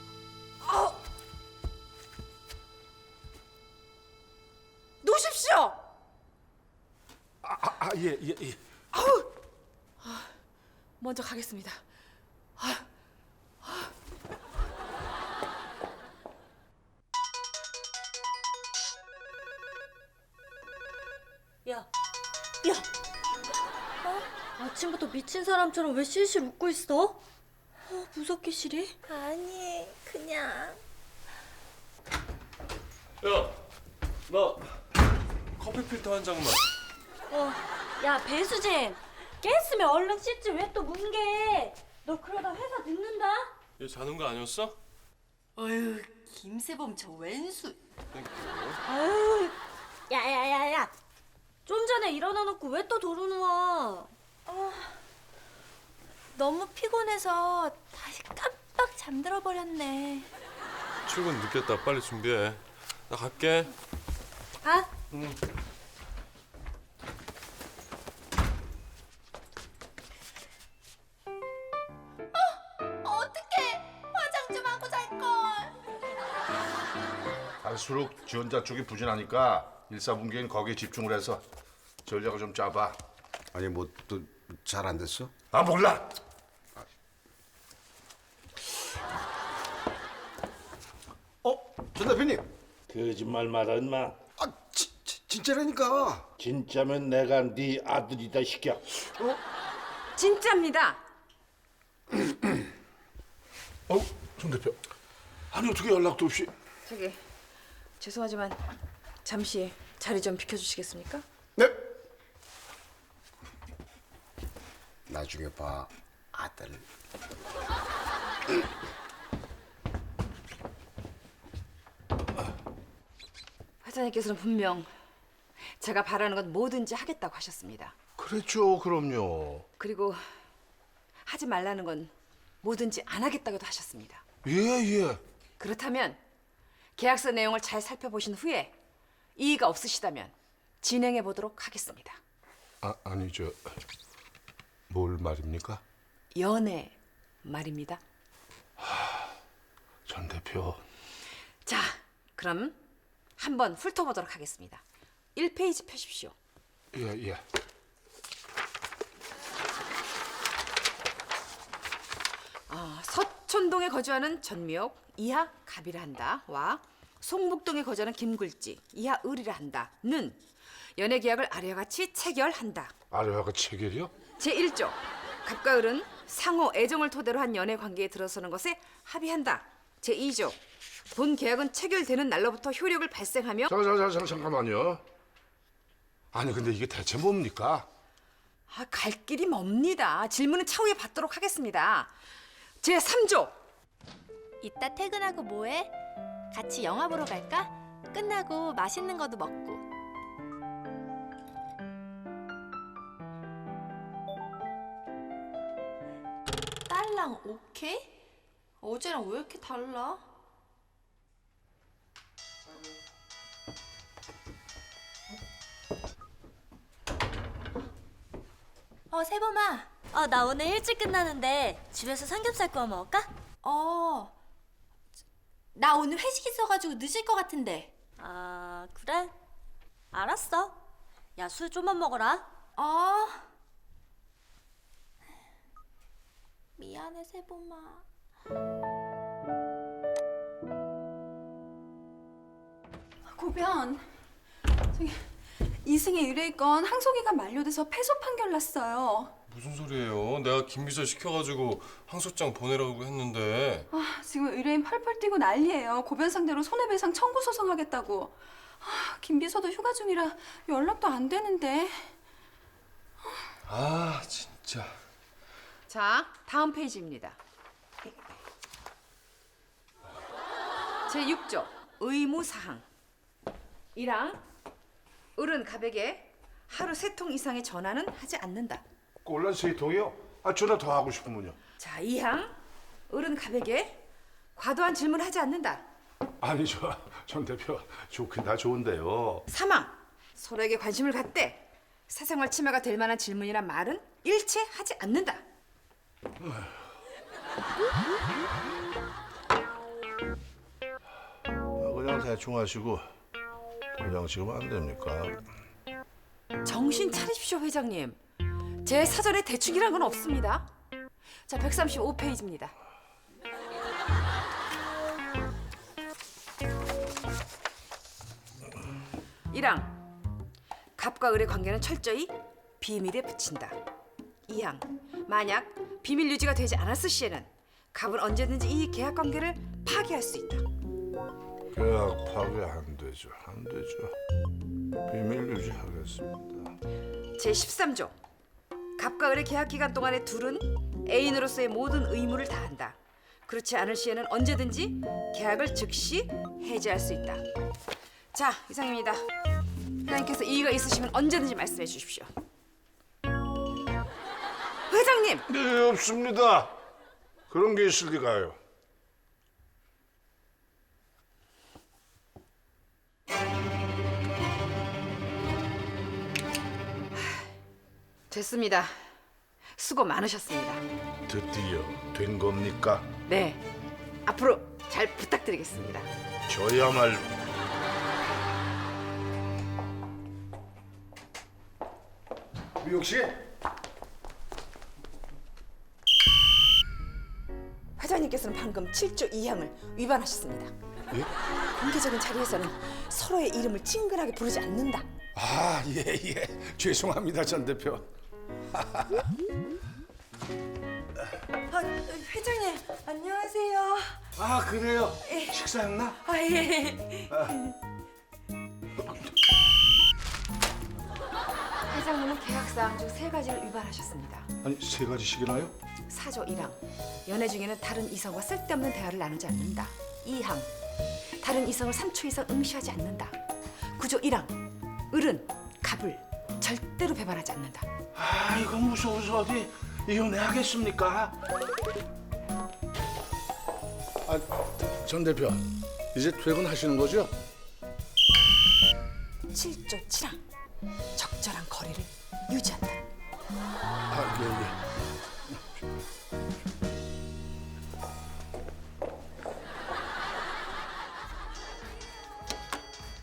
아, 놓으십시오. 아, 아, 아, 예, 예, 예. 먼저 가겠습니다. 야, 아침부터 미친 사람처럼 왜 실실 웃고 있어? 어, 무섭게 시리? 아니, 그냥. 야, 나 커피 필터 한 장만. 어, 야, 배수진, 깼으면 얼른 씻지 왜 또 뭉개? 너 그러다 회사 늦는다? 얘 자는 거 아니었어? 어휴 김세범 저 왼수. 아유, 야야야야, 좀 전에 일어나 놓고 왜 또 도로 누워? 너무 피곤해서 다시 깜빡 잠들어 버렸네. 출근 늦겠다. 빨리 준비해. 나 갈게. 아, 어떡해 화장 좀 하고 잘 걸. 갈수록 지원자 쪽이 부진하니까 일사분기엔 거기에 집중을 해서 전략을 좀 짜봐. 아니 뭐 또 잘 안 됐어? 아 몰라. 어? 전 대표님. 거짓말 마라 인마. 아 지, 지, 진짜라니까. 진짜면 내가 네 아들이다 시켜. 진짜입니다. 어, 전 대표. 아니 어떻게 연락도 없이? 저기 죄송하지만 잠시 자리 좀 비켜주시겠습니까? 네. 나중에 봐 아들. 회장님께서는 분명 제가 바라는 건 뭐든지 하겠다고 하셨습니다. 그랬죠, 그럼요. 그리고 하지 말라는 건 뭐든지 안 하겠다고도 하셨습니다. 예, 예. 그렇다면 계약서 내용을 잘 살펴보신 후에 이의가 없으시다면 진행해 보도록 하겠습니다. 아, 아니 저 뭘 말입니까? 연애 말입니다. 전 대표. 자, 그럼 한번 훑어보도록 하겠습니다. 1페이지 펴십시오. 예, 예. 어, 서촌동에 거주하는 전미옥 이하 갑이라 한다와 송북동에 거주하는 김굴지 이하 을이라 한다는 연애 계약을 아래와 같이 체결한다. 아래화가 체결이요? 제 1조 갑과 을은 상호 애정을 토대로 한 연애 관계에 들어서는 것에 합의한다. 제 2조 본 계약은 체결되는 날로부터 효력을 발생하며 잠깐, 잠깐만요. 아니 근데 이게 대체 뭡니까? 아, 갈 길이 멉니다. 질문은 차후에 받도록 하겠습니다. 제 3조 이따 퇴근하고 뭐해? 같이 영화 보러 갈까? 끝나고 맛있는 것도 먹고. 오케이? 어제랑 왜 이렇게 달라? 어, 세범아. 아, 나 오늘 일찍 끝나는데 집에서 삼겹살 구워 먹을까? 어, 나 오늘 회식 있어가지고 늦을 것 같은데. 아, 그래? 알았어. 야, 술 좀만 먹어라. 어. 미안해, 세범아. 고변 저기 이승의 의뢰건 항소기가 만료돼서 패소 판결 났어요. 무슨 소리예요? 내가 김 비서 시켜가지고 항소장 보내라고 했는데 아, 지금 의뢰인 펄펄 뛰고 난리예요. 고변 상대로 손해배상 청구 소송하겠다고. 아, 김 비서도 휴가 중이라 연락도 안 되는데. 아 진짜 자, 다음 페이지입니다. 제 6조 의무 사항. 1항 어른 가백에 하루 세 통 이상의 전화는 하지 않는다. 꼴란 세 통이요? 아 전화 더 하고 싶으면요. 자, 2항 어른 가백에 과도한 질문을 하지 않는다. 아니 저전 대표 좋긴 다 좋은데요. 3항 서로에게 관심을 갖되 사생활 침해가 될 만한 질문이나 말은 일체 하지 않는다. 아, 그냥 대충 하시고 그냥 지금 안 됩니까? 정신 차리십시오, 회장님. 제 사전에 대충이란 건 없습니다. 자, 135페이지입니다. 일항 갑과 을의 관계는 철저히 비밀에 붙인다. 이항 만약 비밀 유지가 되지 않았을 시에는 갑은 언제든지 이 계약 관계를 파기할 수 있다. 계약 파괴 안 되죠. 안 되죠. 비밀 유지하겠습니다. 제13조 갑과 을의 계약 기간 동안에 둘은 애인으로서의 모든 의무를 다한다. 그렇지 않을 시에는 언제든지 계약을 즉시 해지할 수 있다. 자, 이상입니다. 회장님께서 이의가 있으시면 언제든지 말씀해 주십시오. 회장님! 네 없습니다. 그런 게 있을 리가요. 됐습니다. 수고 많으셨습니다. 드디어 된 겁니까? 네. 앞으로 잘 부탁드리겠습니다. 저야말로 미옥 씨? 회장님께서는 방금 7조 2항을 위반하셨습니다. 예? 공개적인 자리에서는 서로의 이름을 찡그하게 부르지 않는다. 아, 예, 예. 죄송합니다, 전 대표. 아, 회장님, 안녕하세요. 아, 그래요? 식사했나? 아, 예. 회장님은 계약사항 중 세 가지를 위반하셨습니다. 아니, 세 가지씩이나요? 사조 1항 연애 중에는 다른 이성과 쓸데없는 대화를 나누지 않는다. 2항 다른 이성을 3초 이상 응시하지 않는다. 구조 1항 을은 갑을 절대로 배반하지 않는다. 아, 이거 무서워서 어디 이혼해야겠습니까? 아, 전 대표, 이제 퇴근하시는 거죠? 7조 7항 적절한 거리를 유지한다. 아, 예, 예.